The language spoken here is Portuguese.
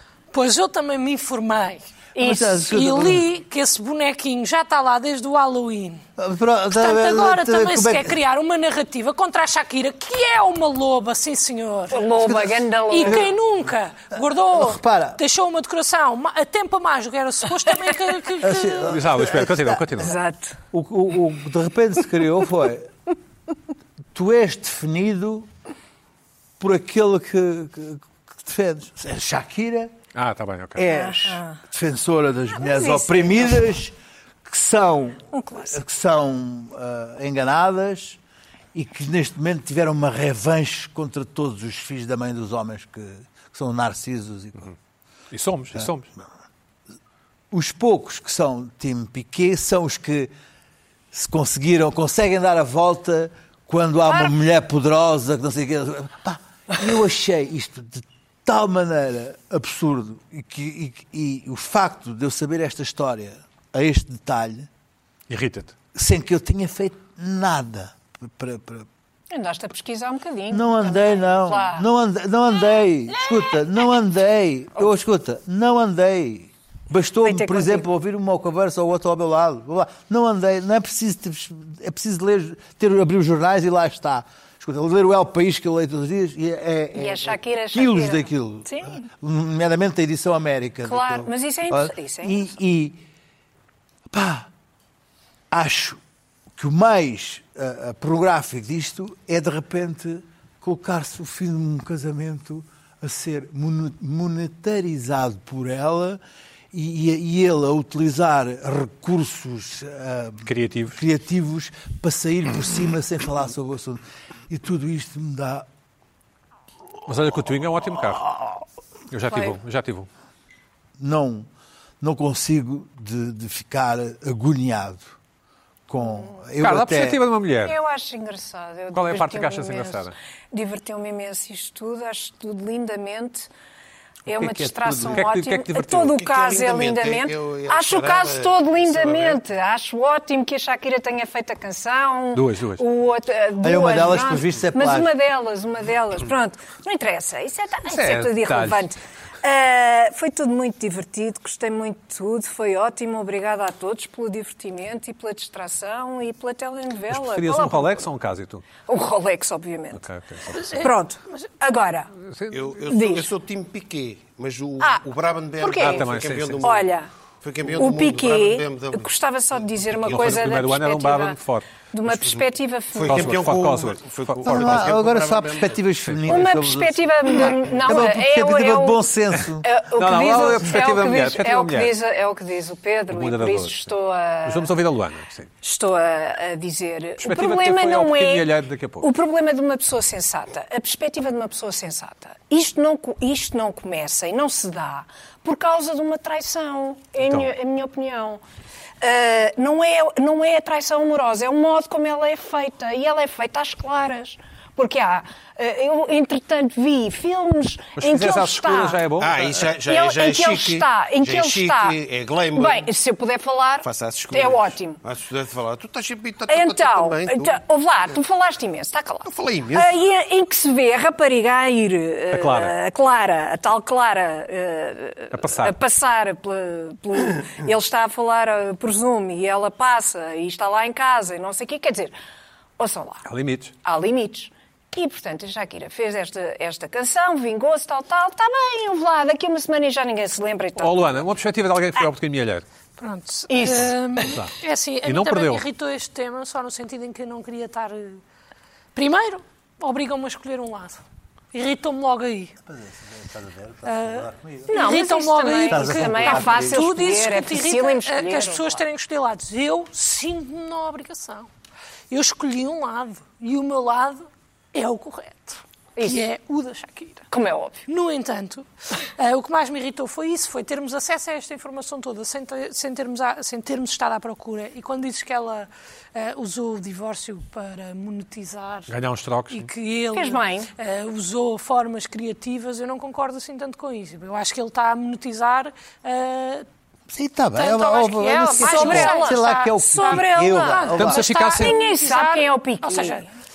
Pois eu também me informei. Isso. Mas, ah, E escuta, li que esse bonequinho já está lá desde o Halloween. ah, pronto, Portanto, ah, agora ah, também como se é quer que- criar uma narrativa contra a Shakira, que é uma loba, sim senhor. Loba, ganda loba. E quem nunca guardou, Repara. deixou uma decoração, ma- a tampa mágica era suposto também que... que- que- Diz, Ah, Luís, espera, continua, continua. Exato. O, que- o- o que de repente se criou foi tu és definido por aquele que, que- que defendes. A Shakira Ah, está bem, ok. é defensora das mulheres ah. isso- é oprimidas que são, Um clássico. que são ah, enganadas e que neste momento tiveram uma revanche contra todos os filhos da mãe dos homens que, que são narcisos e E somos, É. e somos. os poucos que são time Piquet são os que se conseguiram, conseguem dar a volta quando há uma mulher poderosa que não sei o quê. Pá, eu achei isto de tal maneira absurdo e, que, e que- e o facto de eu saber esta história a este detalhe, Irrita-te. sem que eu tenha feito nada para- para, Andaste a pesquisar um bocadinho. não andei, não. Claro. Não andei, não Ah, andei. é. Escuta, não andei. Eu, escuta, não andei. Bastou-me, Oh. Vai ter por contigo. exemplo, ouvir uma conversa ou outra ao meu lado. Vou lá. Não andei, não é preciso, ter- é preciso ler, ter, abrir os jornais e lá está. Escuta, ler o El País que eu leio todos os dias e é, é- E a é Shakira, a quilos Shakira. daquilo. Ah, Sim. Nomeadamente a edição América. Claro, daquilo. mas isso é imposs- isso é E- e pá, acho que o mais ah, ah, pornográfico disto é de repente colocar-se o fim de um casamento a ser mono- monetarizado por ela e, e- e ele a utilizar recursos ah, Criativos. criativos para sair por cima sem falar sobre o assunto. E tudo isto me dá. Mas olha que o Twingo é um ótimo carro. Eu já tive Vai. um, eu já tive um. Não, não consigo de, de ficar agoniado com. Eu Cara, da até- perspectiva de uma mulher. Eu acho engraçado. Eu Qual é a parte que diverti-me achas imenso. engraçada? Divertiu-me imenso isto tudo, acho tudo lindamente. É uma que é distração tudo? O que é que- o ótima. que é que divertiu? todo O o que é que é caso é lindamente? lindamente. Eu- eu Acho o chorava, caso todo só a ver. lindamente. Acho ótimo que a Shakira tenha feito a canção. Duas, duas. O outro, eh, Olha, uma duas, delas, não? por visto, é Mas plágio. uma delas, uma delas. Pronto, não interessa. Isso é, isso é é tudo detalhes. irrelevante. Ah, foi tudo muito divertido, gostei muito de tudo, foi ótimo. Obrigada a todos pelo divertimento e pela distração e pela telenovela. Preferias Olá, um Rolex ou um Casito? Um Rolex, obviamente. Ok, ok. Pronto, agora, Eu, eu, sou, Diz. eu sou time Piquet, mas o, Ah, o Brabenberg porquê? foi Ah, também, sim, campeão sim, do sim. mundo. Olha, foi campeão o do mundo, Piquet, Brabenberg. gostava só de dizer uma Ele coisa foi no da primeiro ano, era um perspectiva, Brabham forte. de uma perspectiva hum, Foi Cosworth, campeão com o- Cosworth. foi com- Cosworth. Vamos lá, Cosworth. agora só há Brabenberg. perspectivas femininas. Uma sobre os assuntos. perspectiva de, não, é, é, Cada um por o- perspectiva é de o- bom senso. É, o que Não, não, lá é diz o- a perspectiva é o que da mulher, diz- perspectiva é o que da mulher. diz- É o que diz o Pedro e por moderador, isso sim. estou a, Mas vamos ouvir a Luana, sim. estou a, a dizer. O Perspectiva que problema foi ao não pequeno e é alheio daqui a pouco. o problema de uma pessoa sensata, a perspectiva de uma pessoa sensata. Isto não co- isto não começa e não se dá por causa de uma traição, é Então. a, minha, é a minha opinião. Ah, não é não é a traição amorosa, é o modo como ela é feita e ela é feita às claras. Porque há, ah, eu entretanto vi filmes Mas se em que fizeres ele às escuras está já é bom? Ah, isso já, já, ele- é- já é em que ele chique. está, em Já que é ele chique, está. É glamour. Bem, se eu puder falar, Faça as escolhas. é ótimo. Há estudante a falar. Tu estás sempre... tá- tá- tá- tá- Então, também, tu. então, ouve lá, tu falaste imenso, está calado. Eu falei imenso. Aí é- em que se vê a rapariga a ir, eh, A Clara. a Clara, a tal Clara, eh, A passar. a passar pela- pelo- ele está a falar, eh, presumo, e ela passa, e está lá em casa, e não sei o quê, quer dizer, ouçam lá Há limites. há limites. E, portanto, a Shakira fez esta, esta canção, vingou-se, tal, tal, está bem, eu vou lá, daqui a uma semana já ninguém se lembra e Tá. tal. Ó Luana, uma perspectiva de alguém Ah. que foi ao pequeno e alheio. Pronto. Isso. Hum, é assim, a Tá. E mim não também perdeu. me irritou este tema, só no sentido em que eu não queria estar. eh, Primeiro, obrigam-me a escolher um lado. Irritam-me logo aí. Não, mas Irritam-me isso logo também- aí isso porque tá também é pá, fácil tu escolher, dizes é que te facílimo irrita eh, escolher, um que as não pessoas vá. terem que escolher lados. Eu sinto-me na obrigação. Eu escolhi um lado e o meu lado é o correto. Isso. Que é o da Shakira. Como é óbvio. No entanto, eh, o que mais me irritou foi isso, foi termos acesso a esta informação toda sem, ter- sem termos, a- sem termos estado à procura. E quando dizes que ela eh, usou o divórcio para monetizar Ganhar uns trocos. e que ele Fez bem. eh, usou formas criativas, eu não concordo assim tanto com isso. Eu acho que ele está a monetizar eh, Sim, está bem. é Tanto Ela- acho que é ela- ela, sei mais lá, ela, sei lá está- que é o sobre Piquet, ela. lá, Estamos lá. a ficar sem- Ninguém sabe quem é o Piquet. Ou seja,